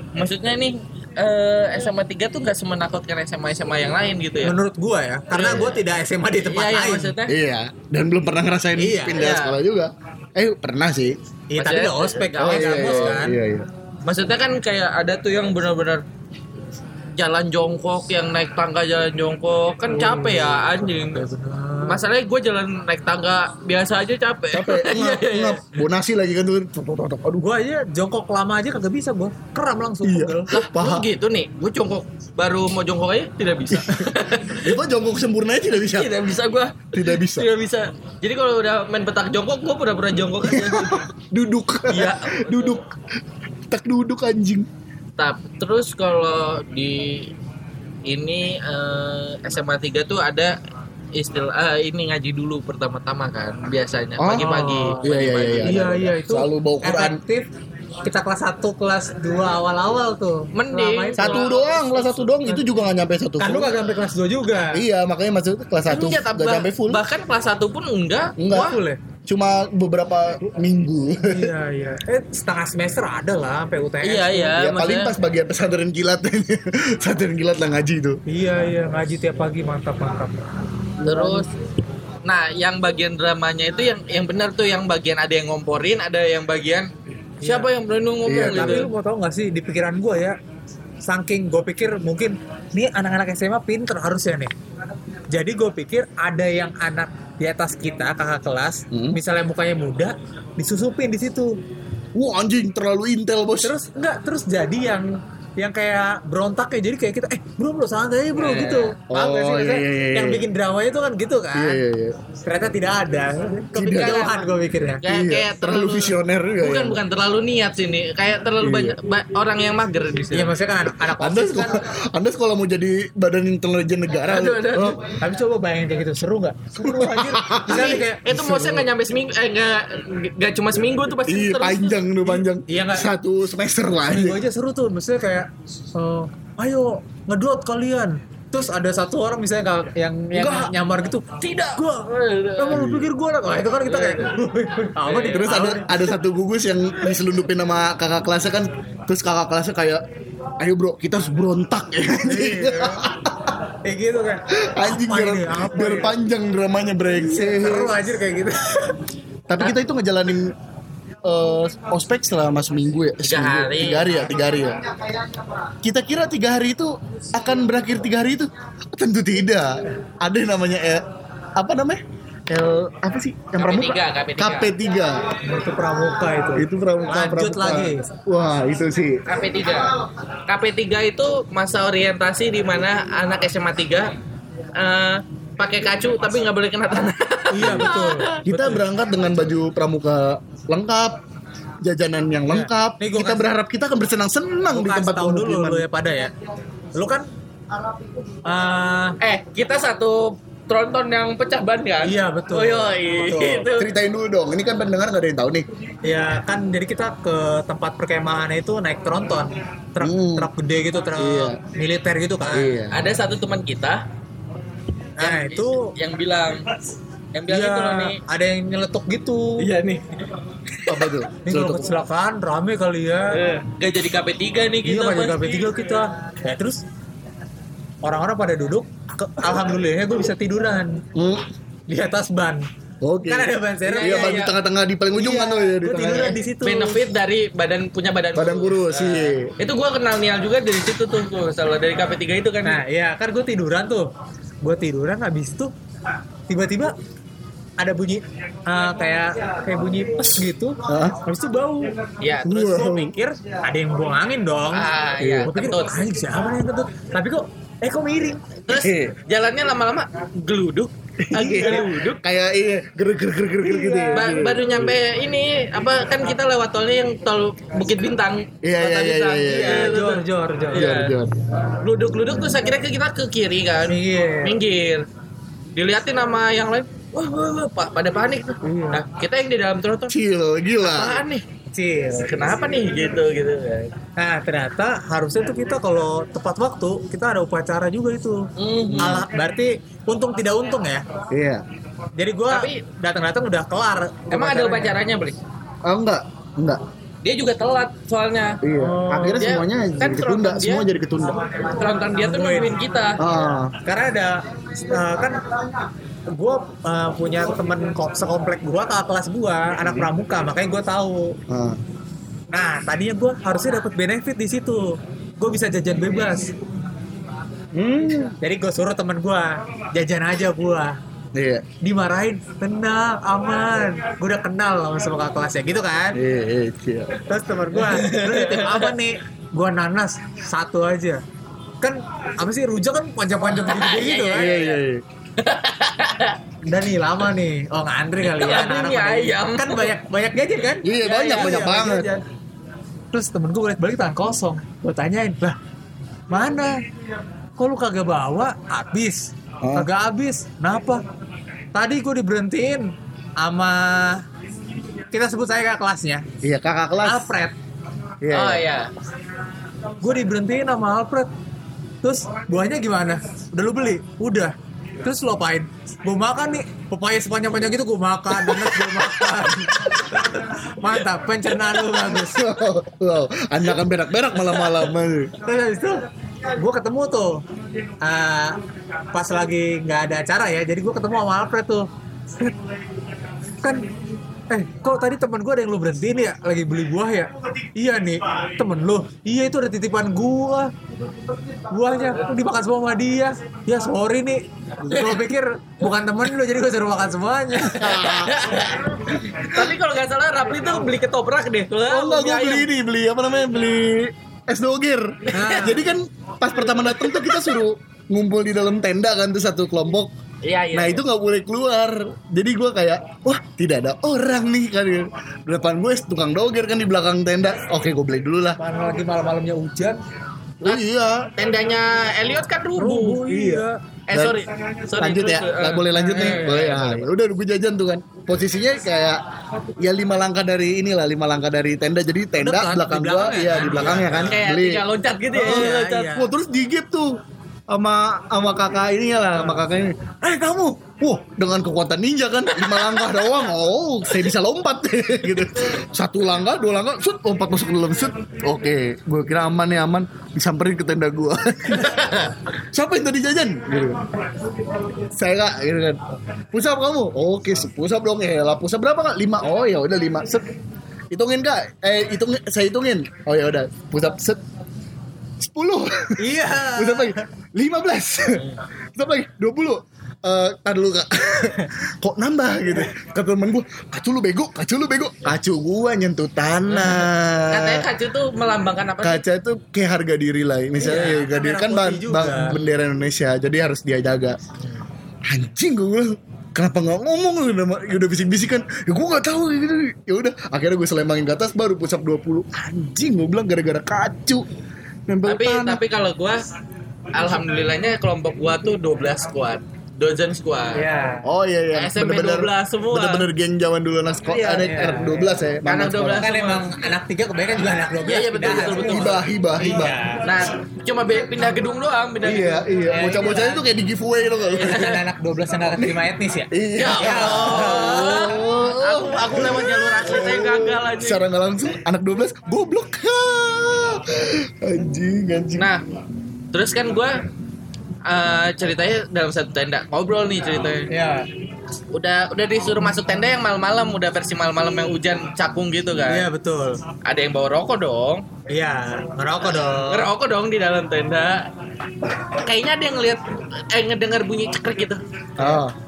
Maksudnya nih eh, SMA 3 tuh nggak semenakutkan SMA SMA yang lain gitu ya. menurut gua ya karena Iya. gua tidak SMA di tempat Iya iya lain maksudnya. Iya, dan belum pernah ngerasain Iya, pindah iya. sekolah juga. Eh pernah sih. iya tapi Maksudnya- gak ospek Oh, kan iya, kampus iya, kan iya, iya. Maksudnya kan kayak ada tuh yang benar-benar jalan jongkok yang naik tangga jalan jongkok Oh, kan capek ya anjing masalahnya gue jalan naik tangga biasa aja capek Capek, Iya, ngap, iya, iya. ngap. Bonasi lagi kan tuh. Tok, tok, tok, tok. Aduh, gua aja jongkok lama aja kagak bisa gua keram langsung Iya. pegel. Lah, lu Paha. gitu nih gue jongkok baru mau jongkok aja tidak bisa itu jongkok sempurna aja tidak bisa. tidak bisa gue Tidak bisa. tidak bisa jadi kalau udah main petak jongkok gue pura-pura jongkok aja Duduk. Iya. duduk. Tak duduk anjing. Tap, terus kalau di ini eh, SMA 3 tuh ada istilah eh, ini ngaji dulu pertama-tama kan biasanya Oh. pagi-pagi Iya, iya, iya, pagi-pagi. iya. iya iya itu Selalu bawa Quran. efektif kita kelas 1 kelas 2 awal-awal tuh Mending. Selama itu. Satu doang, kelas satu doang itu juga nggak nyampe satu kan lu full. kagak sampai kelas 2 juga Iya, makanya maksudnya kelas satu Enggak, nggak bah- nyampe full. bahkan kelas 1 pun enggak Enggak. Wah, Full ya? cuma beberapa minggu. iya iya eh setengah semester ada lah sampai UTS iya iya ya maksudnya paling pas bagian pesantren kilat pesantren kilat lah ngaji itu iya iya ngaji tiap pagi mantap mantap Gitu. terus nah yang bagian dramanya itu yang yang benar tuh yang bagian ada yang ngomporin ada yang bagian siapa yang berani ngomong Iya, gitu tapi lu mau tau gak sih di pikiran gue ya saking gue pikir mungkin nih anak-anak SMA pinter harusnya nih jadi gue pikir ada yang anak di atas kita kakak kelas Hmm. misalnya mukanya muda disusupin di situ wah anjing terlalu intel bos terus enggak terus jadi yang yang kayak berontak ya jadi kayak kita eh bro bro santai aja, bro Iya. gitu paham gak sih Oh, iya, Maksudnya iya, iya. yang bikin dramanya tuh kan gitu kan iya iya iya ternyata tidak ada kebincangan gue pikirnya kayak Iya, kayak terlalu visioner juga bukan ya. bukan terlalu niat sini kayak terlalu Iya. banyak ba- orang yang mager di sini Iya maksudnya kan anak, anak anda osis kan sekolah anda sekolah mau jadi badan intelijen negara Aduh, aduh, aduh. Oh, Tapi coba bayangin kayak gitu seru nggak? Seru anjir. Misalnya kayak itu maksudnya nggak nyampe seminggu eh nggak nggak cuma seminggu tuh pasti Ih, terus Iya, Iya, panjang tuh panjang. Iya, nggak? Satu semester lah. iya. gue aja seru tuh. Maksudnya kayak eh, ayo ngedot kalian. Terus ada satu orang misalnya nggak- yang yang Nggak. nyamar gitu. Tidak. Gua emang lu pikir gua anak? Wah, itu kan kita kayak apa nih? Terus ada ada satu gugus yang diselundupin sama kakak kelasnya kan. Terus kakak kelasnya kayak ayo bro kita harus berontak ya anjing. Iya. kayak gitu kan. anjing Apa biar, ini? Apa biar ini? Iya, panjang dramanya brengsek Seru anjir kayak gitu. tapi kita itu ngejalanin eh, ospek selama seminggu ya Tiga Seminggu. hari. tiga hari ya tiga hari ya kita kira tiga hari itu akan berakhir tiga hari itu tentu tidak ada yang namanya eh, apa namanya L apa sih yang KP3, pramuka KP3. KP3 Itu pramuka itu. itu pramuka Lanjut pramuka. lagi. wah itu sih KP3 KP3 itu masa orientasi di mana anak SMA 3 eh, pakai kacu tapi nggak boleh kena tanah Iya betul. kita berangkat dengan baju pramuka lengkap jajanan yang lengkap Iya. Nih, gua kita kasih- berharap kita akan bersenang-senang Lu di kasih tempat tahu dulu pemukiman. lu ya pada ya. Lu kan eh eh kita satu tronton yang pecah ban kan Iya, betul. oh, yoi. Tuh, itu Iya, ceritain dulu dong ini kan pendengar gak ada yang tahu nih Ya kan jadi kita ke tempat perkemahan itu naik tronton truk Hmm. truk gede gitu truk Iya. militer gitu kan. ada satu teman kita Nah itu yang bilang yang bilang iya, itu Iya, loh nih ada yang nyeletuk gitu. nih apa tuh Ini kalau kecelakaan rame kali ya. Iya. nggak jadi KP3 nih Iya Iya, kita kan pasti. KP 3 kita. Ya terus orang-orang pada duduk ke- alhamdulillahnya gue bisa tiduran Hmm, di atas ban. Oke. Kan ada ban serep. Iya, Iya, ban iya. di tengah-tengah di paling ujung kan tuh ya di gue tengah. tiduran di situ. benefit dari badan punya badan Nah, Badan kurus Iya. iya. sih. itu gua kenal Nial juga dari situ tuh tuh salah dari KP3 itu kan Nah, iya kan gue tiduran tuh. Gue tiduran habis itu tiba-tiba ada bunyi eh, kayak kayak bunyi pes gitu. Hah? Habis itu bau. Nah, ya Terus Wah. gue mikir ada yang buang angin dong. Ah, iya, Gue pikir kentut. Iya, "Anjing, siapa nih yang kentut? Tapi kok eh kok miring. terus jalannya lama-lama geluduk lagi geluduk Kayak iya, ger ger ger ger ger gitu. ya. Ba- Iya, baru nyampe ini apa kan kita lewat tolnya yang tol Bukit Bintang Iya, Kota iya, iya, Bintang. iya, iya. itu tuh. jor jor jor. Iya. Jor, jor. geluduk geluduk terus akhirnya ke- kita ke kiri kan Iya. Minggir. minggir diliatin sama yang lain wah wah, wah, pa- pada panik tuh Iya. nah kita yang di dalam trotoar Chill, gila. apaan nih Cil. kenapa nih gitu gitu kan Nah, ternyata harusnya tuh kita kalau tepat waktu kita ada upacara juga itu. Mhm. Hmm. Alah, berarti untung tidak untung ya. Iya. Jadi gua Tapi- datang-datang udah kelar. Emang ada upacaranya, upacaranya. Beli? Ah enggak, enggak. Dia juga telat soalnya. Iya. Oh. Akhirnya Dia- semuanya kan jadi ketunda, tronton dia- Oh. semua jadi ketunda. Tronton dia Iya. tuh nungguin kita. Ah, karena ada uh, kan gue punya temen ko- sekomplek gue kakak kelas gue anak pramuka makanya gue tahu ah. nah tadinya gue harusnya dapat benefit di situ gue bisa jajan bebas Hmm. jadi gue suruh temen gue jajan aja gue Iya. dimarahin tenang aman gue udah kenal sama sama kakak kelasnya gitu kan Iya, iya, chill. terus temen gue lu nitip apa nih gue nanas satu aja kan apa sih rujak kan panjang-panjang gitu gitu kan Iya, iya, iya. Udah nih lama nih. Oh ngantri kali ya. Lama anak-anak nih pada- ayam. Kan banyak banyak jajan kan? Iya, banyak banyak Iya, banget. jajan. Terus temen gue balik balik tangan kosong. Gue tanyain lah mana? Kok lu kagak bawa? Abis. Hah? Kagak abis. Kenapa? Tadi gue diberhentiin sama kita sebut saya kakak kelasnya Iya, kakak kelas. Alfred Iya. Oh iya. iya. gue diberhentiin sama Alfred terus buahnya gimana udah lu beli udah Terus lo apain? Gue makan nih, pepaya sepanjang-panjang gitu gue makan, donat gue makan. Mantap, pencernaan lo bagus. wow, anda akan berak-berak malam-malam. Terus habis itu gue ketemu tuh eh, pas lagi nggak ada acara ya, jadi gue ketemu sama Alfred tuh. Fred, Kan Eh, kok tadi temen gue ada yang lu berhentiin ya? Lagi beli buah ya? Iya nih, temen lu. Iya itu ada titipan gua. Buahnya dimakan semua sama dia. Ya sorry nih. Gue pikir bukan temen lu jadi gue suruh makan semuanya. Tapi kalau nggak salah Rapli tuh beli ketoprak deh. Oh enggak, gue beli ini, beli apa namanya, beli es doger. Ah. Jadi kan pas pertama datang tuh kita suruh ngumpul di dalam tenda kan tuh satu kelompok. Iya iya. nah itu nggak boleh keluar. Jadi gue kayak, wah tidak ada orang nih kan. Di Depan gue tukang doger kan di belakang tenda. Oke gue beli dulu lah. Mana lagi malam-malamnya hujan. Oh, iya. Tendanya Elliot kan rubuh. Rubuh, iya. Eh Dan- sorry, sorry. lanjut ya, terus, eh, nggak boleh lanjut nih. eh, boleh ya. Udah gue jajan tuh kan. Posisinya kayak ya lima langkah dari inilah, lima langkah dari tenda. Jadi tenda Dekat, di belakang gua, belakangnya iya kan. di belakangnya kan. Kayak Beli. tiga loncat gitu ya. Oh, Iya, loncat. iya. Wah, terus digigit tuh sama sama kakak ini lah, sama kakak ini. Eh kamu, wah dengan kekuatan ninja kan lima langkah doang. Oh, saya bisa lompat gitu. Satu langkah, dua langkah, shoot lompat masuk ke dalam shoot. Oke, gue kira aman nih aman. Disamperin ke tenda gua. Siapa yang tadi jajan? Gitu. Saya kak, gitu kan. Pusap kamu? Oke, pusap dong ya. Lah pusap berapa kak? Lima. Oh ya udah lima. Set. Hitungin kak. Eh hitung, saya hitungin. Oh ya udah. Pusap set. Sepuluh. Iya. Ustaz lagi 15 Ustaz lagi 20 Eh, tar dulu kak Kok nambah gitu Kata temen gue Kacu lu bego Kacu lu bego Kacu gua nyentuh tanah Katanya kacu tuh melambangkan apa sih? Kaca itu kayak harga diri lah Misalnya Iya, ya, harga diri merah Kan bahan- putih bahan juga. bendera Indonesia Jadi harus dia jaga Anjing gue bilang Kenapa nggak ngomong lu nama- ya udah bisik-bisik kan ya gue nggak tahu ya gitu ya udah akhirnya gue selembangin ke atas baru pusap 20 anjing gue bilang gara-gara kacu nempel Tapi tanah. tapi kalau gua alhamdulillahnya kelompok gua tuh 12 squad. Dozen squad. Iya. Oh iya iya. SMP 12 Bener-bener- semua. Bener-bener geng zaman dulu anak sekolah. Iya, anak iya. anak 12 ya. bangga Anak sekolah. Kan emang anak tiga kebanyakan juga anak dua Iya, iya, betul, betul, betul. Hibah hibah hibah. Nah, cuma be- pindah gedung doang, pindah Iya gedung. iya. Iya, Bocah-bocahnya iya. tuh kayak di giveaway loh kalau. anak 12 yang gak keterima etnis ya? Iya. Iya. Ya Allah. Aku aku lewat jalur asli saya gagal aja. Secara nggak langsung anak 12 goblok. anjing anjing. Nah, terus kan gua eh, ceritanya dalam satu tenda ngobrol nih ceritanya. Iya. Udah udah disuruh masuk tenda yang malam-malam, udah versi malam-malam yang hujan cakung gitu Iya kan. betul. Ada yang bawa rokok dong. Iya, ngerokok dong. Ngerokok dong di dalam tenda. Kayaknya ada yang ngeliat eh ngedengar bunyi cekrek gitu. Iya. Oh. Ah.